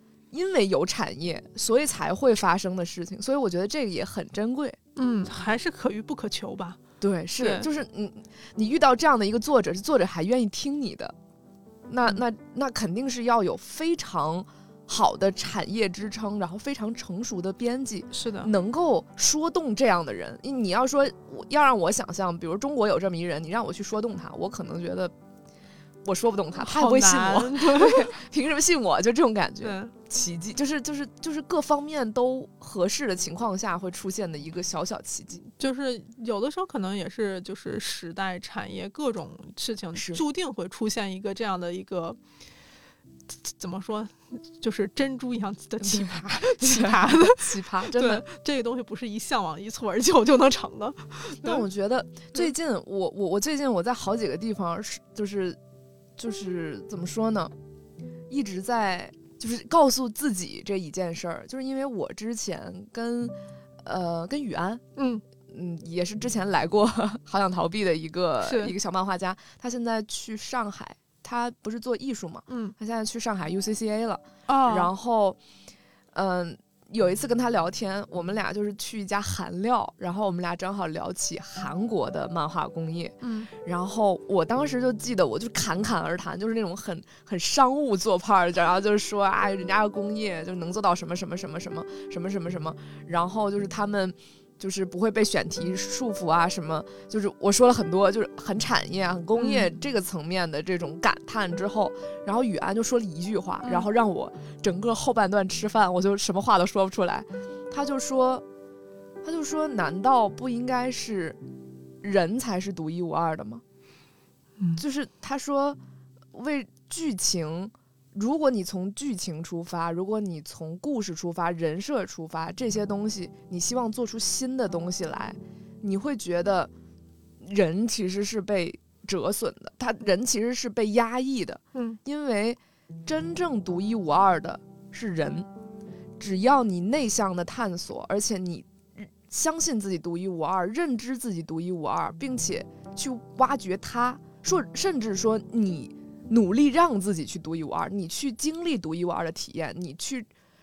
因为有产业，所以才会发生的事情。所以我觉得这个也很珍贵。嗯，还是可遇不可求吧。对，是对就是你你遇到这样的一个作者，作者还愿意听你的，那嗯那那肯定是要有非常好的产业支撑，然后非常成熟的编辑。是的，能够说动这样的人，你你要说我要让我想象，比如中国有这么一人，你让我去说动他，我可能觉得我说不动他，他也不会信好我。 难。 对凭什么信我？就这种感觉，对，奇迹就是就是就是各方面都合适的情况下会出现的一个小小奇迹。就是有的时候可能也是就是时代、产业各种事情是注定会出现一个这样的一个。怎么说，就是珍珠一样的奇葩，奇葩的， 奇葩，真 对的。，这个东西不是一向往一蹴而就就能成的。但我觉得最近我我我最近我在好几个地方是就是就是怎么说呢，一直在就是告诉自己这一件事儿，就是因为我之前跟呃跟雨安嗯， 嗯，也是之前来过 好想逃避的一个是一个小漫画家，他现在去上海，他不是做艺术嘛，嗯他现在去上海 UCCA 了。啊然后，嗯，有一次跟他聊天，我们俩就是去一家韩料，然后我们俩正好聊起韩国的漫画工业，嗯然后我当时就记得，我就侃侃而谈，就是那种很很商务做派儿，然后就是说，哎，人家的工业就是能做到什么什么什么什么什么什么什么，然后就是他们就是不会被选题束缚啊，什么就是我说了很多，就是很产业、啊很工业嗯这个层面的这种感叹之后，然后雨安就说了一句话，嗯然后让我整个后半段吃饭我就什么话都说不出来，他就说，他就说，难道不应该是？人才是独一无二的吗？嗯就是他说，为剧情，如果你从剧情出发，如果你从故事出发、人设出发这些东西，你希望做出新的东西来，你会觉得人其实是被折损的，他人其实是被压抑的，嗯因为真正独一无二的是人。只要你内向的探索，而且你相信自己独一无二，认知自己独一无二，并且去挖掘它，说甚至说你努力让自己去独一无二，你去经历独一无二的体验，你去